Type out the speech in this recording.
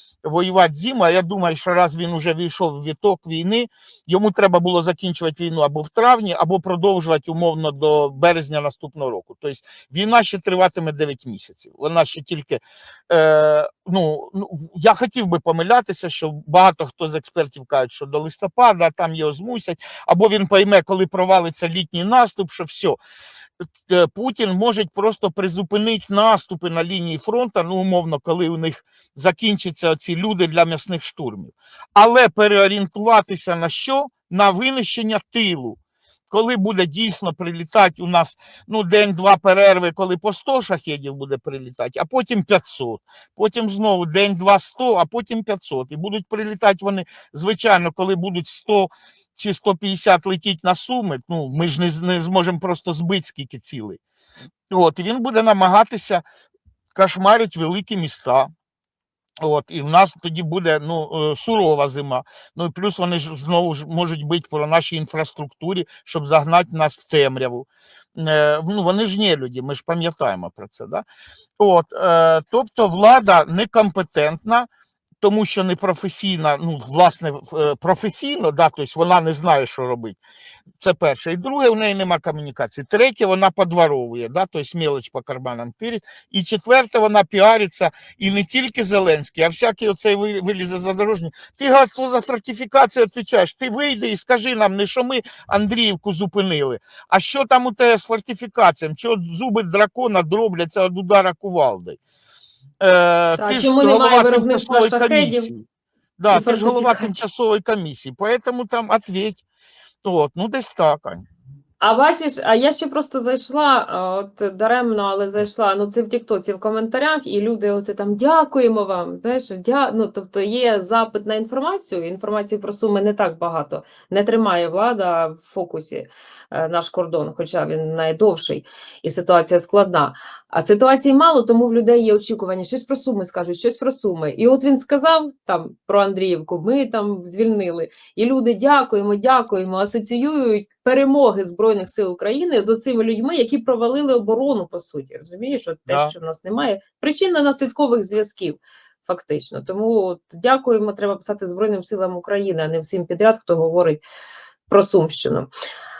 воювати зиму, а я думаю, що раз він уже війшов в віток війни, йому треба було закінчувати війну або в травні, або продовжувати умовно до березня наступного року. Тобто війна ще триватиме 9 місяців. Вона ще тільки е, ну, ну я хотів би помилятися, що багато хто з експертів кажуть, що до листопада там його змусять, або він пойме, коли провалиться літній наступ, що все. Е, Путін може просто призупинити наступи на лінії фронту, ну умовно, коли у них закінчаться ці люди для м'ясних штурмів, але переорієнтуватися на що? На винищення тилу. Коли буде дійсно прилітати у нас ну, день-два перерви, коли по 100 шахедів буде прилітати, а потім 500, потім знову день-два 100, а потім 500. І будуть прилітати вони, звичайно, коли будуть 100 чи 150 летіть на суми, ну ми ж не, не зможемо просто збити скільки цілей. От, і він буде намагатися кошмарити великі міста. От, і в нас тоді буде ну, е, сурова зима. Ну і плюс вони ж знову ж можуть бити по нашій інфраструктурі, щоб загнати нас в темряву. Е, ну, вони ж не люди, ми ж пам'ятаємо про це. Да? От, е, тобто влада некомпетентна, тому що не професійна, ну, власне, е, професійно, да, тобто вона не знає, що робити. Це перше. І друге, у неї нема комунікації. Третє, вона подворовує, да, тобто мелоч по карманам тирить. І четверте, вона піариться і не тільки Зеленський, а всякий оцей ви- вилізе задорожній. Ти гад, що за фортифікацію відповідаєш? Ти вийди і скажи нам, не що ми Андріївку зупинили, а що там у тебе з фортифікаціями? Чого зуби дракона дробляться від удара кувалди? Е, а ти ж чому ж голова тимчасової комісії. Да, ти ж голова тимчасової комісії, поэтому там ответь. От, ну десь так. Ань. А бачиш, а я ще просто зайшла, от даремно, але зайшла. Ну це в Тіктоці в коментарях, і люди оце там дякуємо вам. Знаєш, дя... ну, тобто є запит на інформацію. Інформації про суми не так багато. Не тримає влада в фокусі е, наш кордон, хоча він найдовший, і ситуація складна. А ситуації мало, тому в людей є очікування. Щось про суми скажуть, щось про суми. І от він сказав там про Андріївку, ми там звільнили. І люди дякуємо, дякуємо, асоціюють перемоги Збройних сил України з оцими людьми, які провалили оборону, по суті. Розумієш, от те, Да. що в нас немає причинно-наслідкових зв'язків. Фактично, тому от, дякуємо. Треба писати Збройним силам України, а не всім підряд, хто говорить про Сумщину.